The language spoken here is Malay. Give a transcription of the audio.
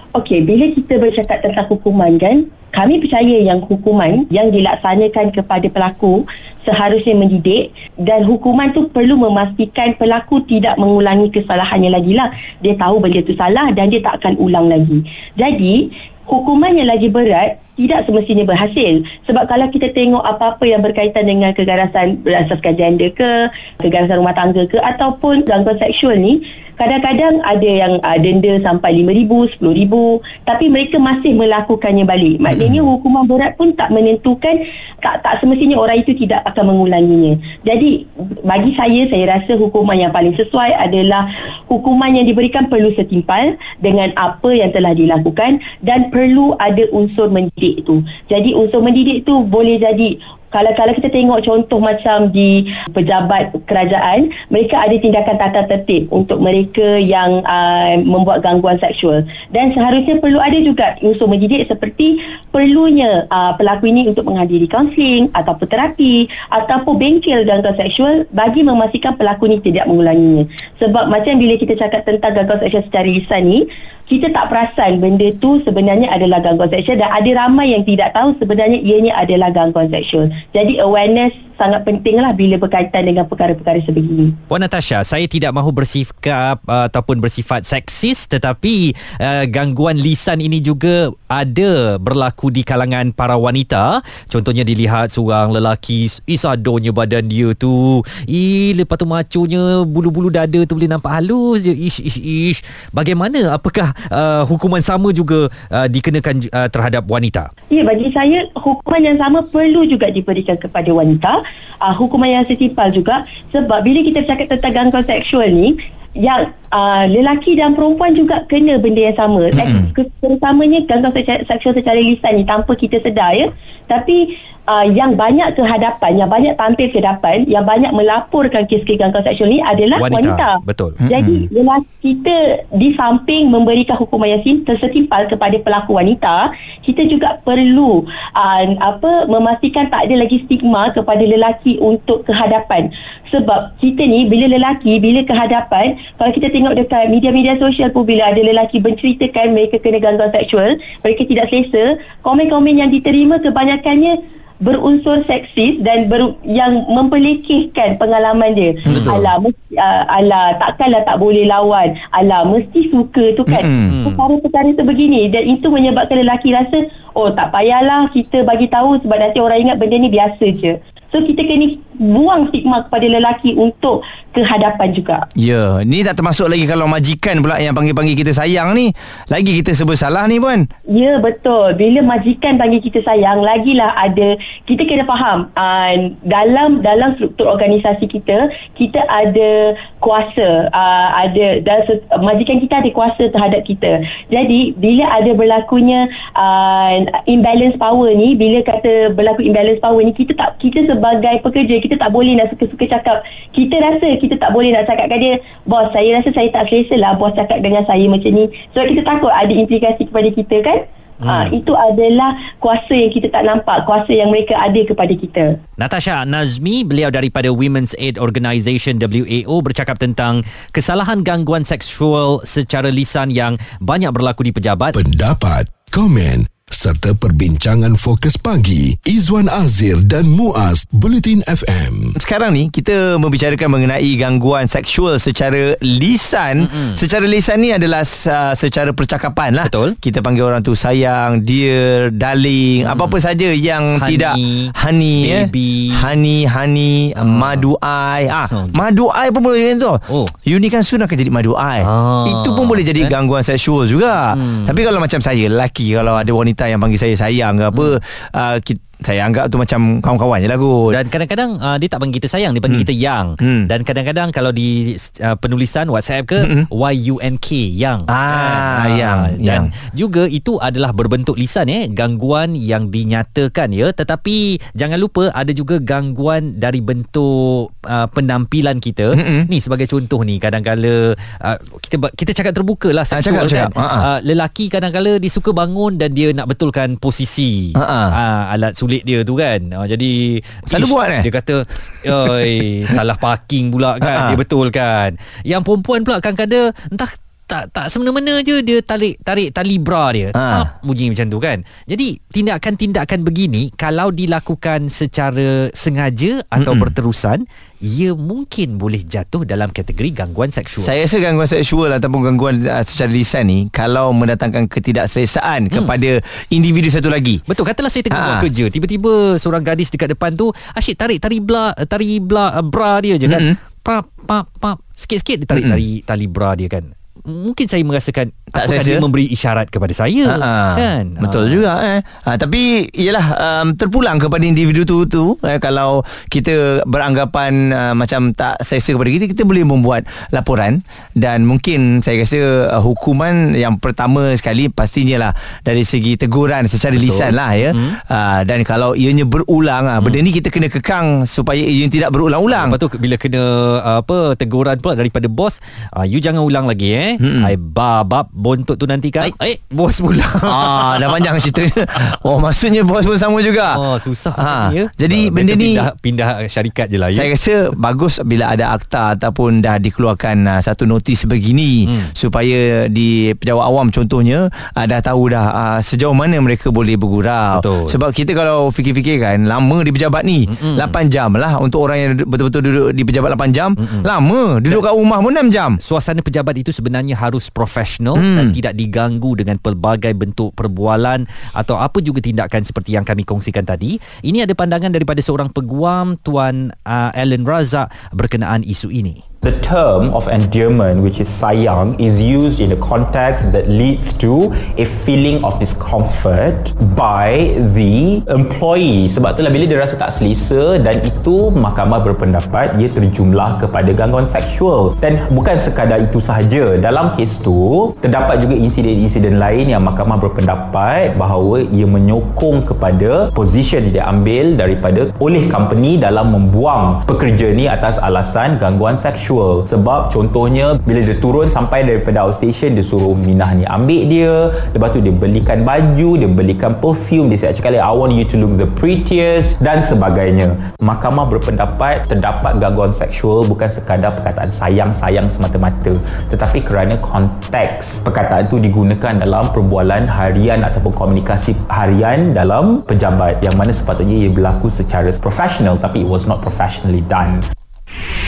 Okey, bila kita bercakap tentang hukuman kan, kami percaya yang hukuman yang dilaksanakan kepada pelaku seharusnya mendidik dan hukuman tu perlu memastikan pelaku tidak mengulangi kesalahannya lagi lah. Dia tahu benda tu salah dan dia tak akan ulang lagi. Jadi, hukuman yang lagi berat tidak semestinya berhasil. Sebab kalau kita tengok apa-apa yang berkaitan dengan keganasan berasaskan gender ke keganasan rumah tangga ke ataupun gangguan seksual ni kadang-kadang ada yang uh, denda sampai RM5,000, RM10,000 tapi mereka masih melakukannya balik. Maknanya hukuman berat pun tak menentukan tak, tak semestinya orang itu tidak akan mengulanginya. Jadi bagi saya saya rasa hukuman yang paling sesuai adalah hukuman yang diberikan perlu setimpal dengan apa yang telah dilakukan dan perlu ada unsur mendidik tu. Jadi unsur mendidik tu boleh jadi kalau kalau kita tengok contoh macam di pejabat kerajaan, mereka ada tindakan tata tertib untuk mereka yang uh, membuat gangguan seksual. Dan seharusnya perlu ada juga unsur mendidik seperti perlunya uh, pelaku ini untuk menghadiri kaunseling ataupun terapi ataupun bengkel gangguan seksual bagi memastikan pelaku ini tidak mengulanginya. Sebab macam bila kita cakap tentang gangguan seksual secara lisan ni, kita tak perasan benda tu sebenarnya adalah gangguan seksual dan ada ramai yang tidak tahu sebenarnya ianya adalah gangguan seksual. Jadi awareness sangat penting lah bila berkaitan dengan perkara-perkara sebegini. Puan Natasha, saya tidak mahu bersikap uh, ataupun bersifat seksis tetapi uh, gangguan lisan ini juga ada berlaku di kalangan para wanita. Contohnya dilihat seorang lelaki isadonya badan dia tu. Ih, lepas tu maconya bulu-bulu dada tu boleh nampak halus je. Ish, ish, ish. Bagaimana? Apakah uh, hukuman sama juga uh, dikenakan uh, terhadap wanita? Ya, bagi saya hukuman yang sama perlu juga diberikan kepada wanita uh, hukuman yang setimpal juga sebab bila kita bercakap tentang gangguan seksual ni yang uh, lelaki dan perempuan juga kena benda yang sama. Mm-hmm. Terutamanya gangguan seksual secara lisan ni tanpa kita sedar ya. Tapi uh, yang banyak ke hadapan, yang banyak tampil ke hadapan, yang banyak melaporkan kes-kes gangguan seksual ni adalah wanita. wanita. Betul. Jadi mm-hmm. kita di samping memberikan hukuman yang setimpal kepada pelaku wanita, kita juga perlu uh, apa memastikan tak ada lagi stigma kepada lelaki untuk kehadapan. Sebab kita ni bila lelaki bila kehadapan, kalau kita tengok dekat media-media sosial pun bila ada lelaki menceritakan mereka kena gangguan seksual, mereka tidak selesa, komen-komen yang diterima kebanyakannya berunsur seksis dan ber, yang memperlekehkan pengalaman dia. Betul. Alah, mesti, uh, alah takkanlah tak boleh lawan. Alah, mesti suka tu kan. Mm-hmm. Perkara-perkara sebegini dan itu menyebabkan lelaki rasa oh tak payahlah kita bagi tahu sebab nanti orang ingat benda ni biasa je. So kita kena buang stigma kepada lelaki untuk kehadapan juga. Ya, ni tak termasuk lagi kalau majikan pula yang panggil-panggil kita sayang ni. Lagi kita serba salah ni pun. Ya, betul. Bila majikan panggil kita sayang, lagilah ada kita kena faham uh, dalam dalam struktur organisasi kita, kita ada kuasa, uh, ada dan majikan kita ada kuasa terhadap kita. Jadi, bila ada berlakunya uh, imbalance power ni, bila kata berlaku imbalance power ni, kita tak kita sebagai pekerja kita tak boleh nak suka-suka cakap. Kita rasa kita tak boleh nak cakap kat dia bos saya rasa saya tak selesa lah bos cakap dengan saya macam ni. Sebab kita takut ada implikasi kepada kita kan? Ha, hmm. itu adalah kuasa yang kita tak nampak kuasa yang mereka ada kepada kita. Natasha Nazmi beliau daripada Women's Aid Organisation WAO bercakap tentang kesalahan gangguan seksual secara lisan yang banyak berlaku di pejabat. Pendapat komen serta perbincangan fokus pagi Izwan Azir dan Muaz Bulletin FM. Sekarang ni kita membicarakan mengenai gangguan seksual secara lisan. Mm-hmm. Secara lisan ni adalah uh, secara percakapan lah. Betul. Kita panggil orang tu sayang, dear, darling, mm. apa-apa saja yang honey, tidak honey, eh. baby, eh? honey, honey, uh. madu ai. Ah, oh. madu ai pun boleh tu. Oh. You ni kan soon akan jadi madu ai. Ah. Itu pun boleh jadi eh? gangguan seksual juga. Mm. Tapi kalau macam saya, lelaki kalau ada wanita yang panggil saya sayang ke apa hmm. uh, kita saya anggap tu macam kawan-kawan je lah kot Dan kadang-kadang uh, Dia tak panggil kita sayang Dia panggil hmm. kita yang hmm. Dan kadang-kadang Kalau di uh, penulisan WhatsApp ke hmm. Y-U-N-K Yang Ah, uh, yang, Dan yang. juga itu adalah berbentuk lisan eh Gangguan yang dinyatakan ya Tetapi Jangan lupa Ada juga gangguan Dari bentuk uh, Penampilan kita hmm. Ni sebagai contoh ni Kadang-kala uh, Kita kita cakap terbuka lah ah, cakap, cakap. Kan? Uh, lelaki kadang-kala Dia suka bangun Dan dia nak betulkan posisi uh-uh. uh, Alat sulit dia tu kan. Uh, jadi selalu ish, buat eh. Dia kata, "Oi, salah parking pula kan." Uh-huh. Dia betul kan. Yang perempuan pula kadang-kadang entah tak tak semena-mena je dia tarik tarik tali bra dia. Ha. bunyi macam tu kan. Jadi tindakan-tindakan begini kalau dilakukan secara sengaja atau Mm-mm. berterusan ia mungkin boleh jatuh dalam kategori gangguan seksual. Saya rasa gangguan seksual ataupun gangguan uh, secara lisan ni kalau mendatangkan ketidakselesaan hmm. kepada individu satu lagi. Betul katalah saya tengah ha. buat kerja tiba-tiba seorang gadis dekat depan tu asyik tarik tali bra tali bra, uh, bra dia je kan. Mm-hmm. Pap pap pap sikit-sikit dia tarik mm-hmm. tali tali bra dia kan mungkin saya merasakan tak apakah dia memberi isyarat kepada saya Ha-ha. kan betul ha. juga eh ha, tapi ialah um, terpulang kepada individu tu tu eh, kalau kita beranggapan uh, macam tak selesa kepada kita kita boleh membuat laporan dan mungkin saya rasa uh, hukuman yang pertama sekali pastinya lah dari segi teguran secara betul. lisan lah ya hmm. uh, dan kalau ianya berulang uh, hmm. benda ni kita kena kekang supaya ia tidak berulang-ulang lepas tu bila kena uh, apa teguran pula daripada bos uh, you jangan ulang lagi eh hmm. I babab bontot tu nanti kan eh bos pula Ah, dah panjang cerita. Oh, maksudnya bos pun sama juga. oh susah Ha, ni ya jadi Ah, benda ni- pindah, pindah syarikat je lah ya Saya rasa bagus bila ada akta ataupun dah dikeluarkan uh, satu notis begini hmm. supaya di pejabat awam contohnya uh, dah tahu dah uh, sejauh mana mereka boleh bergurau. Betul. Sebab kita kalau fikir-fikir kan lama di pejabat ni Mm-mm. 8 jam lah untuk orang yang betul-betul duduk di pejabat 8 jam Mm-mm. lama duduk kat rumah pun 6 jam. suasana pejabat itu sebenarnya harus profesional hmm. dan tidak diganggu dengan pelbagai bentuk perbualan atau apa juga tindakan seperti yang kami kongsikan tadi. Ini ada pandangan daripada seorang peguam Tuan uh, Alan Razak berkenaan isu ini. The term of endearment, which is sayang, is used in a context that leads to a feeling of discomfort by the employee. Sebab itulah bila dia rasa tak selesa dan itu mahkamah berpendapat ia terjumlah kepada gangguan seksual. Dan bukan sekadar itu sahaja. Dalam kes tu, terdapat juga insiden-insiden lain yang mahkamah berpendapat bahawa ia menyokong kepada position yang diambil daripada oleh company dalam membuang pekerja ni atas alasan gangguan seksual sebab contohnya bila dia turun sampai daripada outstation dia suruh Minah ni ambil dia. Lepas tu dia belikan baju dia belikan perfume. Dia cakap I want you to look the prettiest dan sebagainya. Mahkamah berpendapat terdapat gangguan seksual bukan sekadar perkataan sayang-sayang semata-mata. Tetapi kerana konteks perkataan itu digunakan dalam perbualan harian ataupun komunikasi harian dalam pejabat yang mana sepatutnya ia berlaku secara profesional tapi it was not professionally done